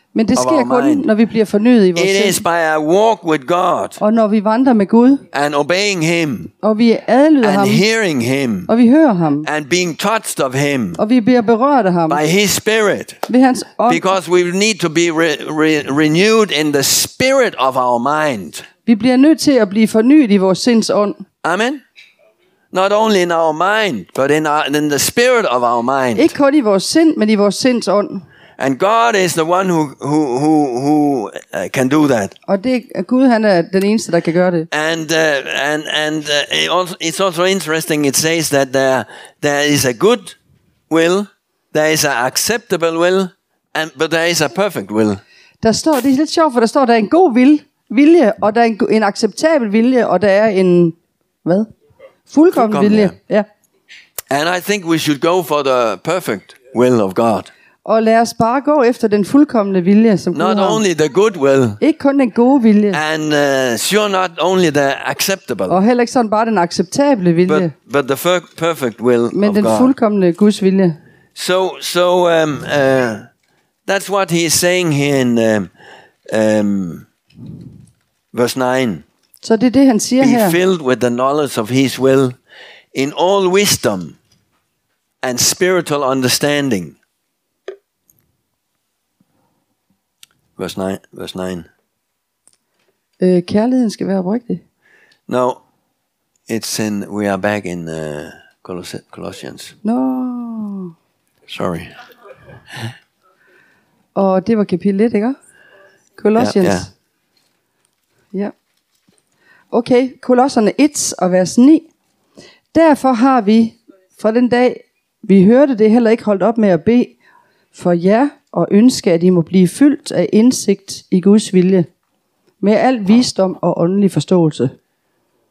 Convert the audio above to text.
Men det Og sker hvor kun, meget- når vi bliver fornyet i It vores is sind, by a walk with God og når vi vandrer med Gud, and obeying Him og vi adlyder ham, and hearing Him og vi hører ham, and being touched of Him og vi bliver berørt af ham by His Spirit. ved hans ånd. Because we need to be re- re- renewed in the spirit of our mind. Vi bliver nødt til at blive fornyet i vores sinds ånd. Amen. Not only in our mind, but in, our, in the spirit of our mind. Ikke kun i vores sind, men i vores sinds ånd. And God is the one who, who, who, who uh, can do that. Og det er Gud, han er den eneste, der kan gøre det. and uh, and and uh, it also, it's also interesting. It says that there there is a good will, there is an acceptable will, and but there is a perfect will. Der står, det er lidt sjovt, for der står, der er en god vil, vilje, og der er en, go- en acceptabel vilje, og der er en, hvad? Fuldkommen, Fuldkommen, vilje. Ja. ja. And I think we should go for the perfect will of God, Og lad os bare gå efter den fuldkommende vilje, som Gud not har. only the good will, Ikke kun den gode vilje, and uh, sure not only the acceptable, og heller ikke sådan bare den acceptable vilje, but but the fir- perfect will men of den God. fuldkommende Guds vilje. So, so um, uh, that's what he is saying here in um, um, verse 9. Så det er det, han siger Be her. filled with the knowledge of his will in all wisdom and spiritual understanding. Verse 9. Verse 9. Øh, kærligheden skal være oprigtig. No, it's in, we are back in uh, Coloss- Colossians. Nå, Sorry. og det var kapitel 1, ikke? Colossians. Ja, ja. Ja. Okay, Kolosserne 1 og vers 9. Derfor har vi fra den dag, vi hørte det, heller ikke holdt op med at bede for jer og ønske, at I må blive fyldt af indsigt i Guds vilje, med al visdom og åndelig forståelse.